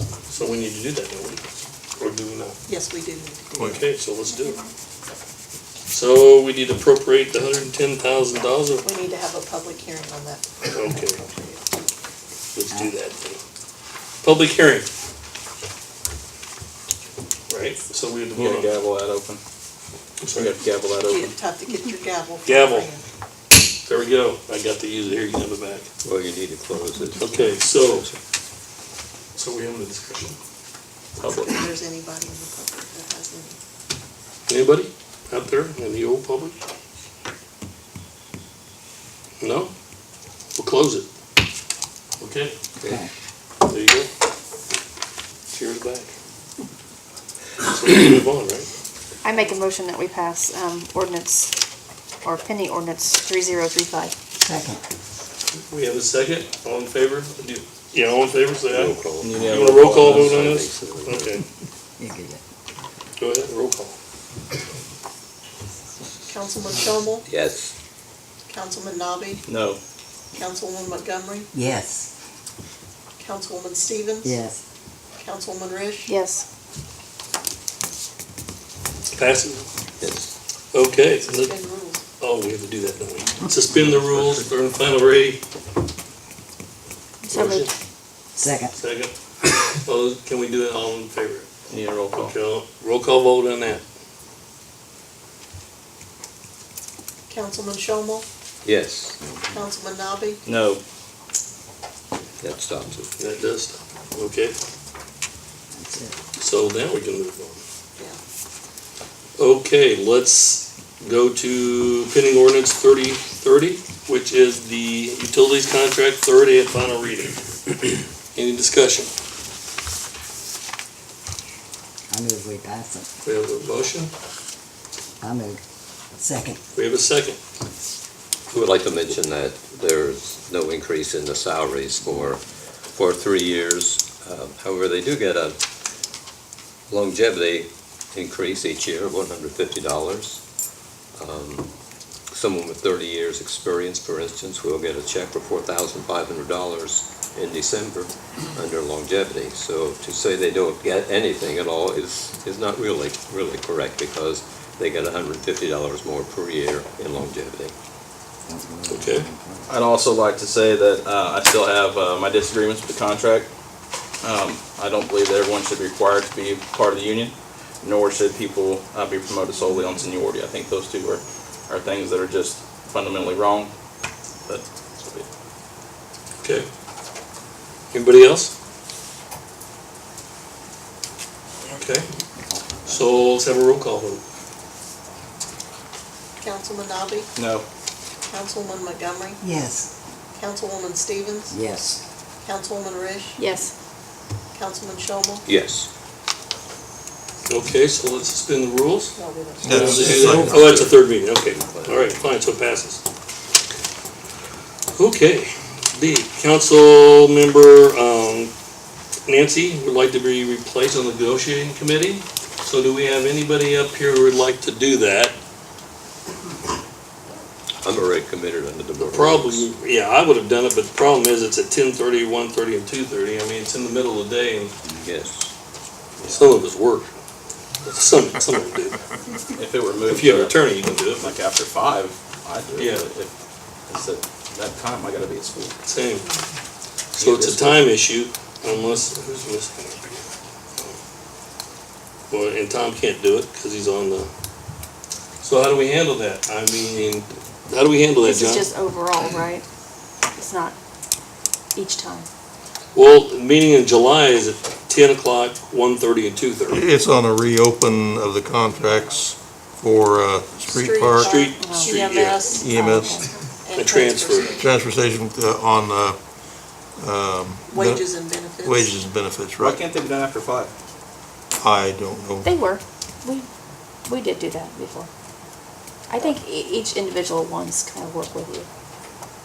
So we need to do that, don't we? Or do we not? Yes, we do need to do it. Okay, so let's do it. So we need to appropriate the hundred and ten thousand dollars, okay, We need to have a public hearing on that. let's do that then. Public hearing. Right, so we have to You gotta vote on. gavel that open. I'm You sorry. gotta gavel that You open. have to get your gavel. Gavel. There we go, I got to use it, here, you can have it back. Well, you need to close it. Okay, so. So we have the discussion. Public. If there's anybody in the public that has any. Anybody out there in the old public? No? We'll close it. Okay, Okay. there you go. Cheers back. So we can move on, right? I make a motion that we pass um, ordinance, or pending ordinance 3035. We have a second, all in favor? Do- Yeah, all in favor, say Roll aye. call. You You gotta- want a roll call vote on this? Okay, You get it. go ahead, roll call. Councilman Shomel, Yes, Councilman Nabi, No, Councilwoman Montgomery, Yes, Councilwoman Stevens. yes, Councilwoman Rish. Yes. Passes? yes. Okay, so let- Suspend rules. oh, we have to do that, don't we? Suspend the rules, third and final reading. So moved. second, Second. Oh, can we do it all in favor? you need a roll call. Okay, roll call vote on that. Councilman Shomel, Yes, Councilman Nabi, No, that stops it. That does stop. Okay, that's it. so now we can move on. yeah. Okay, let's go to pending ordinance thirty thirty, which is the utilities contract third and final reading. Any discussion? I move we pass We have a motion, it. I move. Second, we have a second. We would like to mention that there's no increase in the salaries for, for three years. Um, However, they do get a longevity increase each year of one hundred fifty dollars. Um, Someone with thirty years' experience, for instance, will get a check for four thousand five hundred dollars in December under longevity. So to say they don't get anything at all is, is not really, really correct because they get hundred and fifty dollars more per year in longevity. Okay. I'd also like to say that uh, I still have uh, my disagreements with the contract. Um, I don't believe that everyone should be required to be part of the union, nor should people uh, be promoted solely on seniority. I think those two are, are things that are just fundamentally wrong. But Okay. Anybody else? Okay, so let's have a roll call vote. Councilman Nabi, no, Councilwoman Montgomery, yes, Councilwoman Stevens, yes, Councilwoman Rish, Yes. Councilman Shomel. Yes. Okay, so let's suspend the rules. No, we don't. Oh, that's a third meeting, okay. All right, fine, so it passes. Okay, B, council member um, Nancy would like to be replaced on the negotiating committee. So do we have anybody up here who would like to do that? I'm already committed under the board. Problem, rules. yeah, I would have done it, but the problem is it's at ten thirty, one thirty, and two thirty. I mean, it's in the middle of the day and Yes. some of us work. Some, some of us do. if it were moved, If you have to- an attorney, you can do it. like after five, I do. Yeah. It, but if it's at that time, I got to be at school. Same. So it's a time issue unless, who's missing? Well, and Tom can't do it because he's on the, so how do we handle that? I mean, how do we handle that, This is John? just overall, right? It's not each time. Well, the meeting in July is at ten o'clock, one thirty and two thirty. It's on a reopen of the contracts for uh, street park, Street, Wow. street, yeah. EMS EMS, and A transfer. transfers. transfer station uh, on uh, um, Wages and benefits. wages and benefits, Why right? can't they be done after five? I don't know. They were. We, we did do that before. I think e- each individual ones kind of work with you.